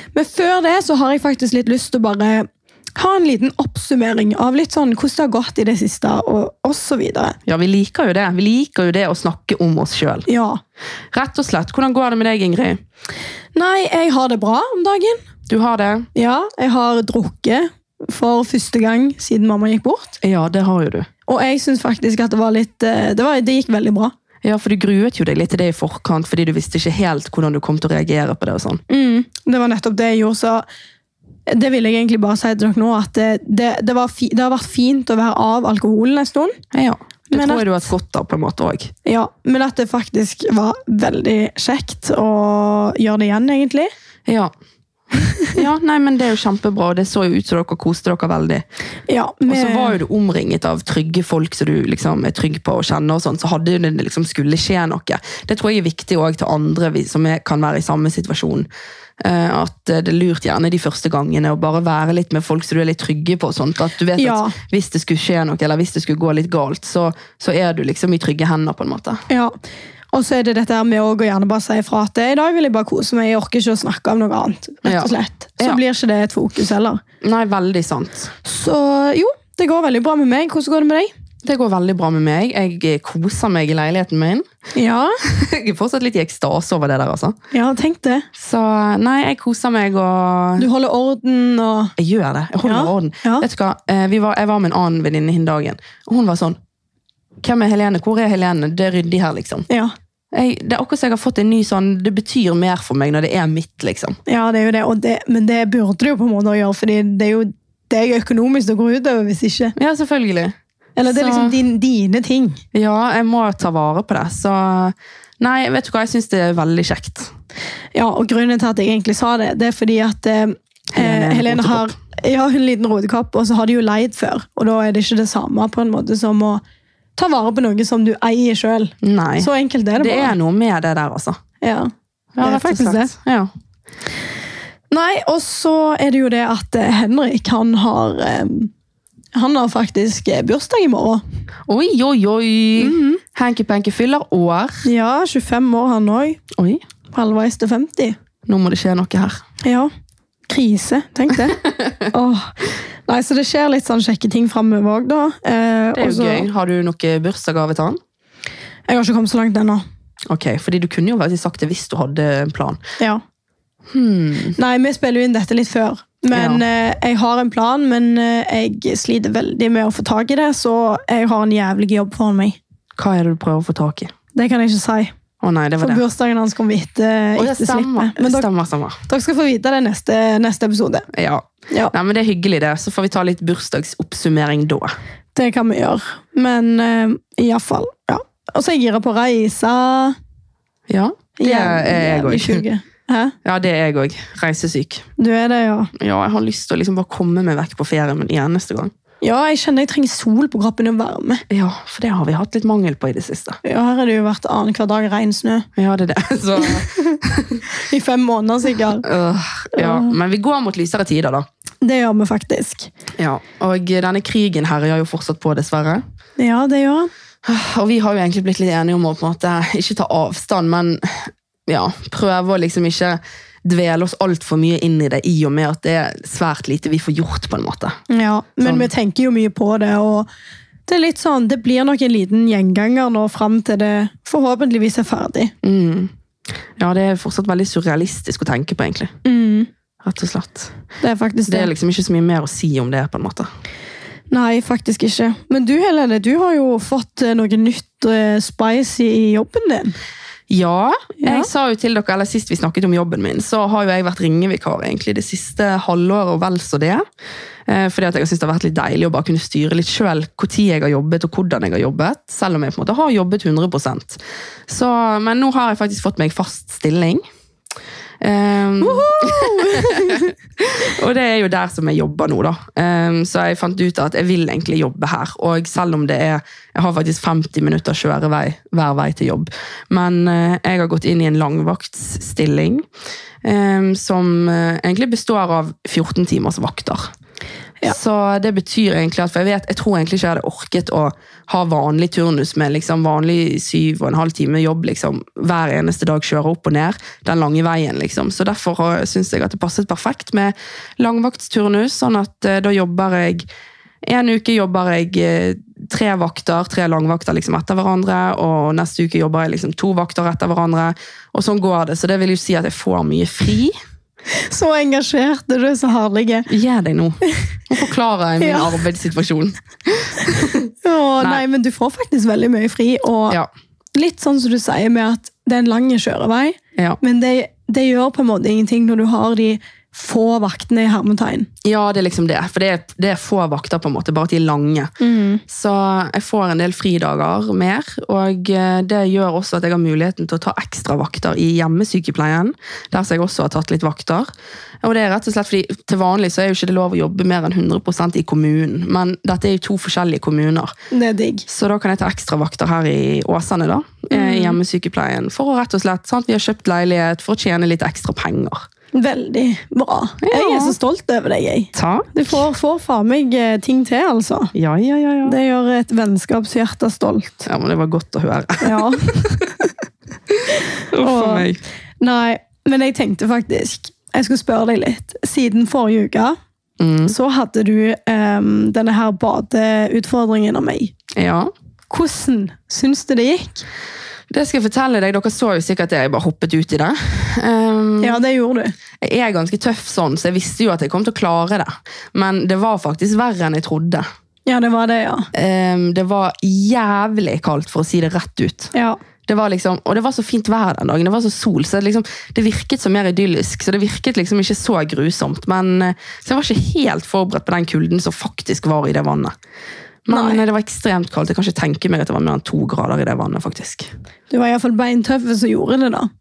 Men før det så har jeg faktisk litt lyst til å bare ha en liten oppsummering av litt sånn hvordan det har gått i det siste, og, og så videre. Ja, vi liker jo det. Vi liker jo det å snakke om oss sjøl. Ja. Rett og slett. Hvordan går det med deg, Ingrid? Nei, jeg har det bra om dagen. Du har det? Ja, jeg har drukket for første gang siden mamma gikk bort. Ja, det har jo du. Og jeg syns faktisk at det var litt eh, det, var, det gikk veldig bra. Ja, for du gruet jo deg litt til det i forkant, fordi du visste ikke helt hvordan du kom til å reagere på det og sånn. Mm, det var nettopp det jeg gjorde, så det vil jeg egentlig bare si til dere nå, at det, det, det, var fi, det har vært fint å være av alkoholen en stund. Ja. Det Men tror at- jeg du har hatt godt av på en måte òg. Ja, men at det faktisk var veldig kjekt å gjøre det igjen, egentlig. Ja. ja, nei, men det er jo kjempebra, og det så jo ut som dere koste dere veldig. Ja, Og så med- var jo du omringet av trygge folk som du liksom er trygg på og kjenner, og sånn, så hadde jo det liksom skulle skje noe. Det tror jeg er viktig også til andre vi- som er, kan være i samme situasjon. Eh, At eh, det er lurt gjerne de første gangene å bare være litt med folk som du er litt trygge på. og sånt, At du vet Ja. at hvis det skulle skje noe, eller hvis det skulle gå litt galt, så, så er du liksom i trygge hender. på en måte. ja. Og så er det dette her med å gå gjerne bare si ifra at i dag vil jeg bare kose meg, jeg orker ikke å snakke om noe annet. rett Ja. og slett. Så Ja. blir ikke det et fokus heller. Nei, veldig sant. Så jo, det går veldig bra med meg. Hvordan går det med deg? Det går veldig bra med meg. Jeg eh, koser meg i leiligheten min. Ja, Jeg er fortsatt litt i ekstase over det der, altså. ja tenk det. Så eh, nei, jeg koser meg og Du holder orden og Jeg gjør det. Jeg holder Ja, orden. ja. Vet du hva? Eh, Vi var, jeg var med en annen venninne hin dagen, og hun var sånn Hvem er Helene? Hvor er Helene? Det er ryddig her, liksom. Ja. Jeg, det er akkurat som jeg har fått en ny sånn Det betyr mer for meg når det er mitt, liksom. Ja, det er jo det. Og det, men det burde du jo på en måte å gjøre, fordi det er jo det er jo økonomisk å gå utover hvis ikke. Ja, selvfølgelig. Eller det er Så- liksom din, dine ting. Ja, jeg må ta vare på det. Så Nei, vet du hva, jeg syns det er veldig kjekt. Ja, og grunnen til at jeg egentlig sa det, det er fordi at eh, Helene er eh, en Helene har ja, hun er en liten rotekopp, og så har de jo leid før. Og da er det ikke det samme på en måte som å ta vare på noe som du eier sjøl. Nei. Så enkelt er det det bare. er noe med det der, altså. Ja. Det Ja, er rett og faktisk slett. Ja. Nei, og så er det jo det at eh, Henrik, han har eh, han har faktisk eh, bursdag i morgen. Oi, oi, oi! Mhm. Hanky Panky fyller år. Ja, 25 år han òg. Oi, Halvveis til 50. nå må det skje noe her. Ja. Krise, tenk det. Åh. Nei, så det skjer litt sånn kjekke ting framover òg, da. Eh, Det er og jo så- gøy. Har du noe bursdagsgave til han? Jeg har ikke kommet så langt ennå. Ok, fordi du kunne jo faktisk sagt det hvis du hadde en plan. Ja. Hmm. Nei, vi spiller jo inn dette litt før. Men eh, jeg har en plan, men eh, jeg sliter veldig med å få tak i det, så jeg har en jævlig jobb foran meg. Hva er det du prøver å få tak i? Det kan jeg ikke si. Å nei, det var For det. bursdagen hans kommer etter, Å, det etter stemmer. slippet. Men dere, stemmer, stemmer. dere skal få vite det neste, neste episode. Ja. Ja, Nei, men Det er hyggelig, det. Så får vi ta litt bursdagsoppsummering da. Det kan vi gjøre. Men uh, iallfall. Ja. Og så er jeg gira på å reise. Ja, det Jævlig, er jeg jævlig òg. sjuke. Hæ? Ja, det er jeg òg. Reisesyk. Du er det, ja. Ja, jeg har lyst til å liksom bare komme meg vekk på ferie med en eneste gang. Ja, jeg kjenner jeg trenger sol på kroppen og varme. Ja, for det har vi hatt litt mangel på i det siste. Ja, her har det jo vært annenhver dag regn snø. Ja, det er det. Så, I fem måneder, sikkert. øh, ja. Men vi går mot lysere tider, da. Det gjør vi faktisk. Ja, og denne krigen herjer jo fortsatt på, dessverre. Ja, det gjør han. Og vi har jo egentlig blitt litt enige om å på en måte ikke ta avstand, men ja, prøve å liksom ikke dvele oss altfor mye inn i det, i og med at det er svært lite vi får gjort, på en måte. Ja, men Sånn. vi tenker jo mye på det, og det er litt sånn, det blir nok en liten gjenganger nå fram til det forhåpentligvis er ferdig. Mm. Ja, det er fortsatt veldig surrealistisk å tenke på, egentlig. Rett og slett. Det er faktisk Det det. er liksom ikke så mye mer å si om det, på en måte. Nei, faktisk ikke. Men du, Helene, du har jo fått eh, noe nytt eh, spice i jobben din. Ja, jeg Ja. sa jo til dere, eller sist vi snakket om jobben min, så har jo jeg vært ringevikar egentlig det siste halvåret og vel så det. Eh, Fordi at jeg synes det har vært litt deilig å bare kunne styre litt selv hvor tid jeg har jobbet og hvordan jeg har jobbet, selv om jeg på en måte har jobbet 100%. Så, men nå har jeg faktisk fått meg fast stilling. Um, og det er jo der som jeg jobber nå da um, Så jeg fant ut at jeg vil egentlig jobbe her Og selv om det er Jeg har faktisk 50 minutter kjørevei Hver vei til jobb Men eh, jeg har gått inn i en langvaktsstilling um, Som eh, egentlig består av 14 timers vakter Ja. Så det betyr egentlig at For jeg vet, jeg tror egentlig ikke jeg hadde orket Å ha vanlig turnus med liksom Vanlig syv og en halv time jobb liksom, Hver eneste dag kjøre opp og ned Den lange veien liksom Så derfor har- synes jeg at det passet perfekt med langvaktsturnus Sånn at eh, da jobber jeg En uke jobber jeg eh, Tre vakter, tre langvakter liksom etter hverandre Og neste uke jobber jeg liksom to vakter etter hverandre Og sånn går det Så det vil jo si at jeg får mye fri Så engasjerte, du er så herlige. Gjør deg nå. Nå forklarer jeg min Ja. arbeidssituasjon. Å, nei. Nei. men du får faktisk veldig mye fri. Og Ja. litt sånn som du sier med at det er en lang kjørevei, Ja. men det, det gjør på en måte ingenting når du har de få vaktene i hermetegn. ja, det er liksom det. For det er, det er få vakter, på en måte, bare at de er lange. Så jeg får en del fridager mer, og eh, det gjør også at jeg har muligheten til å ta ekstra vakter i hjemmesykepleien, der som jeg også har tatt litt vakter. Og det er rett og slett fordi til vanlig så er jo ikke det lov å jobbe mer enn 100 i kommunen, men dette er jo to forskjellige kommuner. Det er digg. Så da kan jeg ta ekstravakter her i Åsane, da. eh, I hjemmesykepleien. For å rett og slett, sant? Vi har kjøpt leilighet for å tjene litt ekstra penger. Veldig bra. Jeg er så stolt over deg, jeg. Takk. Du får, får faen meg eh, ting til, altså. Ja, ja, ja. ja. Det, Det gjør et vennskapshjerte stolt. ja men det var godt å høre. Ja. Uff Åh. a meg. Nei, men jeg tenkte faktisk Jeg skulle spørre deg litt. Siden forrige uke Mm. så hadde du em, denne her badeutfordringen av meg. Ja. Hvordan syns du det gikk? Det skal jeg fortelle deg. Dere så jo sikkert det. Jeg bare hoppet ut i det. Um, Ja, det gjorde du. Jeg er ganske tøff sånn, så jeg visste jo at jeg kom til å klare det. Men det var faktisk verre enn jeg trodde. Ja, det var det, ja. Um, det var jævlig kaldt, for å si det rett ut. Ja, Det var liksom, og det var så fint vær den dagen. Det var så sol, så det, liksom, det virket så mer idyllisk. Så det virket liksom ikke så grusomt. Men, eh, så jeg var ikke helt forberedt på den kulden som faktisk var i det vannet. Men Nei. eh, det var ekstremt kaldt. Jeg kan ikke tenke meg at det var mer enn to grader i det vannet. faktisk. Du var iallfall beintøff som gjorde det, da.